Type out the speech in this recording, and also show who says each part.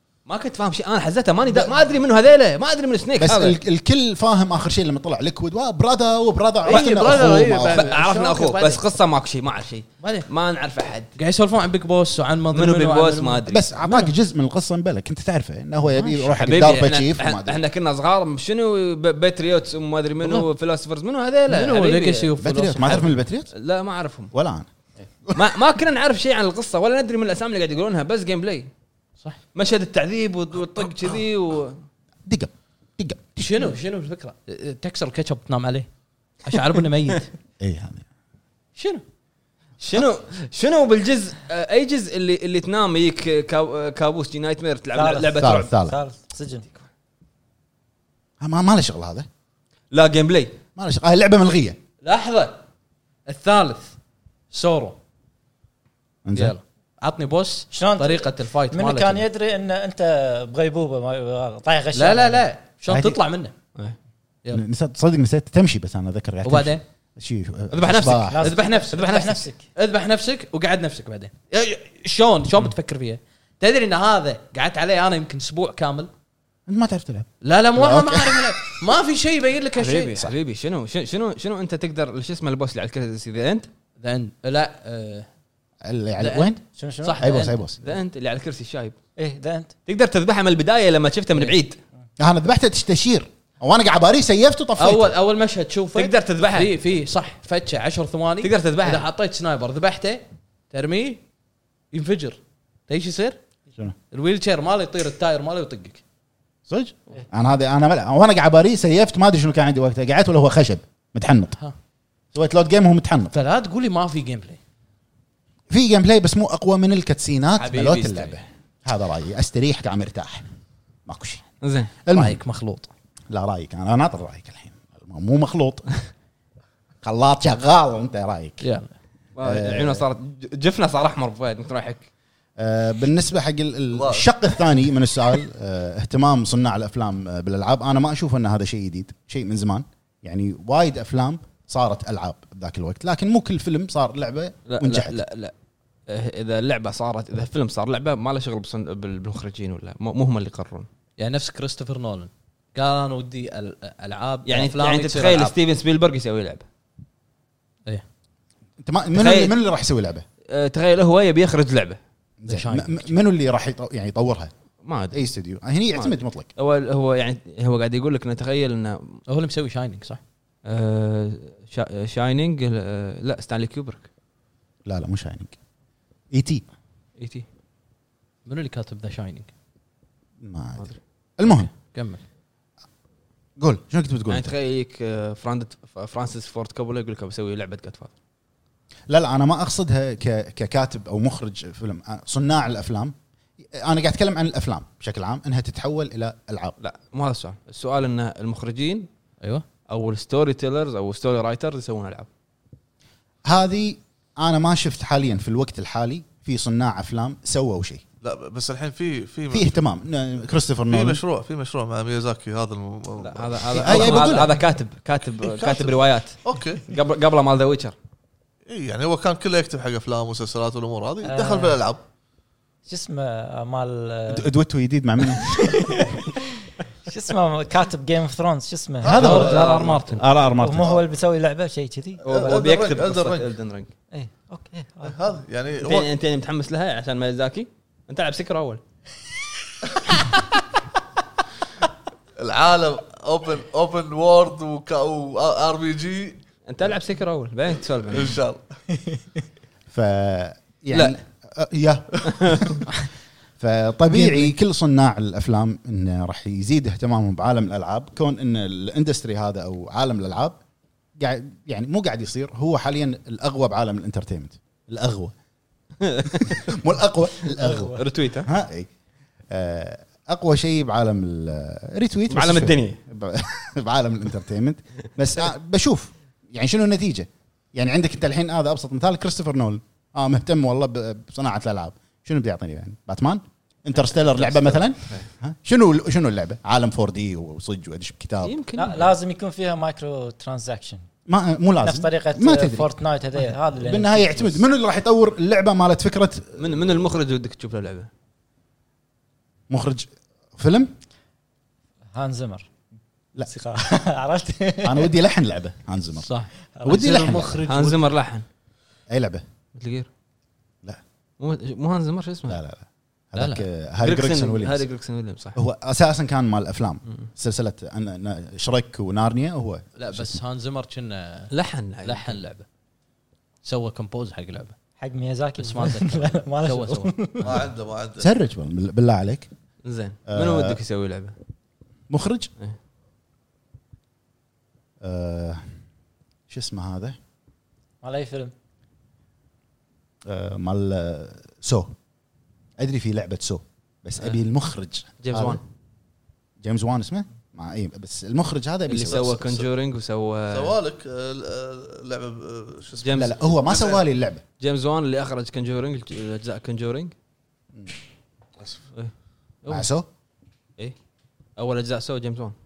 Speaker 1: ما كنت فاهم شيء انا حزتها ماني دا- ما ادري منو هذيله ما ادري من سنيك
Speaker 2: بس
Speaker 1: هذا
Speaker 2: ال- الكل فاهم اخر شيء لما طلع ليكويد وبراذا وبراذا
Speaker 1: إيه،
Speaker 3: إي،
Speaker 2: oh، عرفت إنه
Speaker 3: براذا،
Speaker 2: أخوه
Speaker 3: إي،
Speaker 2: ما أخوه.
Speaker 3: بعد.
Speaker 1: ب- عرفنا اخوه
Speaker 3: بعدين.
Speaker 1: بس قصه ماكو شيء ما اعرف شيء
Speaker 3: بعدين
Speaker 1: ما نعرف احد
Speaker 3: قاعد يسولفون عن بيج بوس وعن ما
Speaker 1: منو بيج
Speaker 3: وعن
Speaker 1: بوس
Speaker 3: منو.
Speaker 1: ما ادري
Speaker 2: بس اعطاك جزء من القصه مبلى كنت تعرفه انه هو يبي يروح حق
Speaker 1: حبيبي
Speaker 2: الدار
Speaker 1: احنا,
Speaker 2: بتشيف وما
Speaker 1: إحنا-
Speaker 2: ادري
Speaker 1: احنا كنا صغار شنو ب- باتريوتس وما ادري منو فيلوسفرز منو هذيلا
Speaker 3: منو
Speaker 1: حبيبي.
Speaker 3: ليجاسي
Speaker 2: باتريوت ما تعرف من الباتريوت؟
Speaker 1: لا ما اعرفهم
Speaker 2: ولا انا
Speaker 1: ما ما كنا نعرف شيء عن القصه ولا ندري من الاسامي اللي قاعد يقولونها بس جيم بلاي
Speaker 3: صح
Speaker 1: مشهد التعذيب وت- والطق كذي و
Speaker 2: دقه دقه
Speaker 3: شنو شنو الفكره؟ أه، تكسر الكاتشب تنام عليه عشان يعرفون انه ميت
Speaker 2: اي هذا
Speaker 3: شنو؟
Speaker 1: شنو شنو بالجزء آه، اي جزء اللي اللي تنام يجيك كا- آه، كابوس جي نايت مير تلعب
Speaker 4: ثالث.
Speaker 1: لعبه رعب
Speaker 2: ثالث ثالث
Speaker 4: ثالث سجن
Speaker 2: ما ما له شغل هذا
Speaker 1: لا جيم بلاي
Speaker 2: ما له شغل هاي لعبه ملغيه
Speaker 3: لحظه الثالث سورو
Speaker 2: انزين
Speaker 3: يلا عطني بوس
Speaker 4: شلون؟
Speaker 3: طريقه الفايت
Speaker 4: من
Speaker 3: مالته.
Speaker 4: كان يدري ان انت بغيبوبه ما- طايح غش
Speaker 3: لا لا لا شلون
Speaker 2: عادي.
Speaker 3: تطلع منه يلا.
Speaker 2: نسيت تصدق نسيت تمشي بس انا اذكر قاعد أه،
Speaker 3: وبعدين اذبح
Speaker 2: اذبح
Speaker 3: نفسك
Speaker 4: لازم
Speaker 3: اذبح نفسك
Speaker 4: تذبح
Speaker 3: اذبح نفسك
Speaker 4: نفسك.
Speaker 3: اذبح نفسك وقعد نفسك بعدين شلون شلون بتفكر فيها؟ تدري ان هذا قعدت عليه انا يمكن اسبوع كامل
Speaker 2: انت ما تعرف تلعب
Speaker 3: لا لا مو
Speaker 2: لا،
Speaker 3: أنا ما
Speaker 2: أوكي.
Speaker 3: اعرف ألعب. ما في شيء يبين لك
Speaker 1: حبيبي
Speaker 3: هالشيء
Speaker 1: حبيبي شنو شنو- شنو شنو انت تقدر شو اسمه البوس اللي على الكرسي ذا انت
Speaker 3: ذا أند- لا آه، لا.
Speaker 2: اللي يعني وين؟
Speaker 4: شنو شنو؟
Speaker 3: صح
Speaker 2: اي
Speaker 3: ذا
Speaker 2: بوس اي
Speaker 3: أند.
Speaker 2: بوس
Speaker 1: ذا انت اللي على الكرسي الشايب
Speaker 4: ايه ده انت
Speaker 1: إيه، تقدر تذبحه من البدايه لما شفته من بعيد
Speaker 2: انا ذبحته تستشير وانا قاعد باريه سيفته وطفيته
Speaker 3: اول اول مشهد شوفه
Speaker 1: تقدر تذبحه.
Speaker 3: في في صح فتشه 10 ثواني
Speaker 1: تقدر تذبحه.
Speaker 3: اذا حطيت سنايبر ذبحته ترميه ينفجر تدري ايش يصير؟
Speaker 2: شنو؟
Speaker 3: الويل تشير ماله يطير التاير ماله يطقك
Speaker 2: صدق؟ انا إيه. هذا انا ملع. وانا قاعد باريه سيفت ما ادري شنو كان عندي وقتها قعدت ولا هو خشب متحنط
Speaker 3: ها.
Speaker 2: سويت لود جيم وهو متحنط
Speaker 3: فلا تقولي ما في جيم بلاي
Speaker 2: في جيم بلاي بس مو اقوى من الكاتسينات
Speaker 1: حبيبي
Speaker 2: ملوت
Speaker 1: استريح.
Speaker 2: اللعبه هذا رايي استريح قاعد مرتاح ماكو شيء
Speaker 1: زين
Speaker 2: المهم
Speaker 3: رايك مخلوط
Speaker 2: لا رايك انا ناطر رايك الحين مو مخلوط خلاط شغال انت رايك
Speaker 3: يلا
Speaker 1: عيونه آه، صارت جفنه صار احمر بفايد مثل رايحك
Speaker 2: آه، بالنسبه حق ال- ال-
Speaker 5: الله.
Speaker 2: الشق الثاني من السؤال آه، اهتمام صناع الافلام آه، بالالعاب انا ما اشوف ان هذا شيء جديد شيء من زمان يعني وايد افلام صارت العاب بذاك الوقت لكن مو كل فيلم صار لعبه
Speaker 1: لا لا
Speaker 2: ونجحت
Speaker 1: لا, لا. إه، اذا اللعبه صارت اذا الفيلم صار لعبه ما له شغل بالصن- بال- بالمخرجين ولا مو مو هم اللي يقررون
Speaker 3: يعني نفس كريستوفر نولان قال انا ودي ال- العاب
Speaker 1: يعني
Speaker 3: أفلام
Speaker 1: يعني
Speaker 3: تصير
Speaker 1: تتخيل
Speaker 3: ألعاب.
Speaker 1: ستيفن سبيلبرج يسوي لعبه
Speaker 3: إيه.
Speaker 2: انت ما منو
Speaker 1: تخيل.
Speaker 2: اللي منو اللي راح يسوي لعبه؟
Speaker 1: أه، تخيل هو يبي يخرج لعبه
Speaker 2: زين،
Speaker 3: The Shining.
Speaker 2: م- م- منو اللي راح يط- يعني يطورها؟
Speaker 1: ما ادري
Speaker 2: اي استوديو هني يعتمد مطلق
Speaker 1: هو هو يعني هو قاعد يقول لك انه تخيل انه
Speaker 3: هو اللي مسوي شاينينج صح؟
Speaker 1: آه، شا- شاينينج آه، لا ستانلي كيوبرك
Speaker 2: لا لا مو E شاينينج اي تي
Speaker 1: اي تي
Speaker 3: منو اللي كاتب ذا شاينينج؟
Speaker 2: ما ادري المهم
Speaker 3: كمل
Speaker 2: قول شنو كنت بتقول؟
Speaker 1: يعني تخيل يجيك آه، فرانت فرانسيس فورد كوبولا يقول لك بسوي لعبه جاد فاذر
Speaker 2: لا لا انا ما اقصدها ك- ككاتب او مخرج فيلم صناع الافلام انا قاعد اتكلم عن الافلام بشكل عام انها تتحول الى العاب
Speaker 1: لا مو هذا السؤال السؤال ان المخرجين
Speaker 3: ايوه
Speaker 1: او الستوري تيلرز او الستوري رايترز يسوون العاب
Speaker 2: هذه انا ما شفت حاليا في الوقت الحالي في صناع افلام سووا شيء
Speaker 5: لا بس الحين في في
Speaker 2: في اهتمام ن- كريستوفر
Speaker 5: في
Speaker 2: نولان
Speaker 5: مشروع في مشروع مع ميازاكي هذا الم...
Speaker 1: لا هذا هذا
Speaker 2: أي- أي
Speaker 1: هذا-
Speaker 2: بقول لك.
Speaker 1: هذا كاتب كاتب كاتب روايات
Speaker 5: اوكي
Speaker 1: قبل قبل مال ذا ويتشر
Speaker 5: إي يعني هو كان كله يكتب حق افلام ومسلسلات والامور هذه دخل في الالعاب
Speaker 4: شو اسمه آه، مال
Speaker 2: د- دويتو جديد مع منو؟
Speaker 4: شو اسمه كاتب جيم اوف ثرونز شو اسمه
Speaker 2: هذا هو.
Speaker 4: جورج آر آر مارتن
Speaker 2: ار ار
Speaker 4: مو
Speaker 2: مارتن
Speaker 4: هو اللي مسوي لعبه شيء كذي
Speaker 5: Elden
Speaker 1: وبيكتب
Speaker 5: Ring، Elden
Speaker 1: قصة
Speaker 5: Ring.
Speaker 1: Elden Ring.
Speaker 4: ايه اوكي إيه.
Speaker 3: أه.
Speaker 4: آه.
Speaker 5: هذا يعني
Speaker 1: انت
Speaker 5: هو
Speaker 1: انت يعني متحمس لها عشان ميازاكي انت العب سكر اول
Speaker 5: العالم اوبن اوبن وورد وار بي جي
Speaker 1: انت العب سكر اول بعدين تسولف
Speaker 5: ان
Speaker 1: عنه.
Speaker 5: شاء الله
Speaker 2: ف يعني أ- يا فطبيعي كل صناع الافلام انه راح يزيد اهتمامهم بعالم الالعاب كون ان الاندستري هذا او عالم الالعاب قاعد يعني مو قاعد يصير هو حاليا الاغوى بعالم الانترتينمنت الاغوى مو الاقوى الاغوى
Speaker 1: رتويت ها
Speaker 2: ها اي آه، اقوى شيء بعالم الريتويت بس
Speaker 1: بعالم
Speaker 2: شوي.
Speaker 1: الدنيا.
Speaker 2: ب- بعالم الانترتينمنت بس آه، بشوف يعني شنو النتيجه يعني عندك انت الحين هذا ابسط مثال كريستوفر نول اه مهتم والله ب- بصناعه الالعاب شنو بدي يعطيني يعني باتمان انترستيلر لعبه مثلا
Speaker 4: إيه.
Speaker 2: ها؟ شنو شنو اللعبه عالم 4 دي وصج وادش بكتاب
Speaker 1: يمكن
Speaker 4: لا لازم يكون فيها مايكرو ترانزاكشن
Speaker 2: ما مو لازم
Speaker 4: نفس طريقه
Speaker 2: ما
Speaker 4: آه،
Speaker 2: تدري أه.
Speaker 4: فورتنايت هذي هذا اللي
Speaker 2: بالنهايه يعتمد منو اللي راح يطور اللعبه مالت فكره
Speaker 1: من من المخرج ودك تشوف له لعبه
Speaker 2: مخرج فيلم
Speaker 4: هان زمر
Speaker 2: لا.
Speaker 4: موسيقى. عرفت؟
Speaker 2: انا ودي لحن لعبه هانز زمر
Speaker 3: صح
Speaker 2: ودي لحن
Speaker 4: مخرج
Speaker 3: هانز زمر لحن
Speaker 2: اي لعبه
Speaker 3: مثل
Speaker 1: إيه؟
Speaker 3: جير
Speaker 2: لا.
Speaker 3: مو مو هانز زمر شو اسمه
Speaker 2: لا لا لا
Speaker 3: لا، لا.
Speaker 2: هذاك آه، هاري جريكسون
Speaker 3: هاري
Speaker 2: ويليامز
Speaker 3: جريكسون ويليامز صح
Speaker 2: هو اساسا كان مال افلام سلسله أنا- أنا- شريك ونارنيا هو
Speaker 3: لا بس هانز زمر كنا
Speaker 1: لحن لحن
Speaker 3: لحن لعبه سوى كومبوز حق لعبه
Speaker 4: حق ميازاكي
Speaker 3: بس ما أتذكر.
Speaker 4: لا، لا، ما له
Speaker 3: سوى
Speaker 4: شغل.
Speaker 3: سوى
Speaker 5: ما عنده ما عنده
Speaker 2: تهرج بال- بالله عليك
Speaker 1: زين
Speaker 2: آه.
Speaker 1: منو ودك يسوي لعبه؟
Speaker 2: مخرج
Speaker 1: إيه.
Speaker 2: آه، شو اسمه هذا
Speaker 4: ما له اي فيلم
Speaker 2: آه، مال آه، سو ادري في لعبه سو بس ابي
Speaker 1: آه.
Speaker 2: المخرج
Speaker 1: جيمس
Speaker 2: هذا.
Speaker 1: وان
Speaker 2: جيمس وان اسمه مع اي بس المخرج هذا ابي
Speaker 1: اللي
Speaker 2: يسوي.
Speaker 1: سوى كونجورينج وسوى
Speaker 5: سوالك آه، ال- آه، لعبه آه، شو اسمه
Speaker 1: جيمس
Speaker 2: لا لا هو ما سوى لي اللعبه
Speaker 1: جيمس وان اللي اخرج كونجورينج اجزاء كونجورينج
Speaker 2: مع سو
Speaker 1: اول اجزاء سوى جيمس وان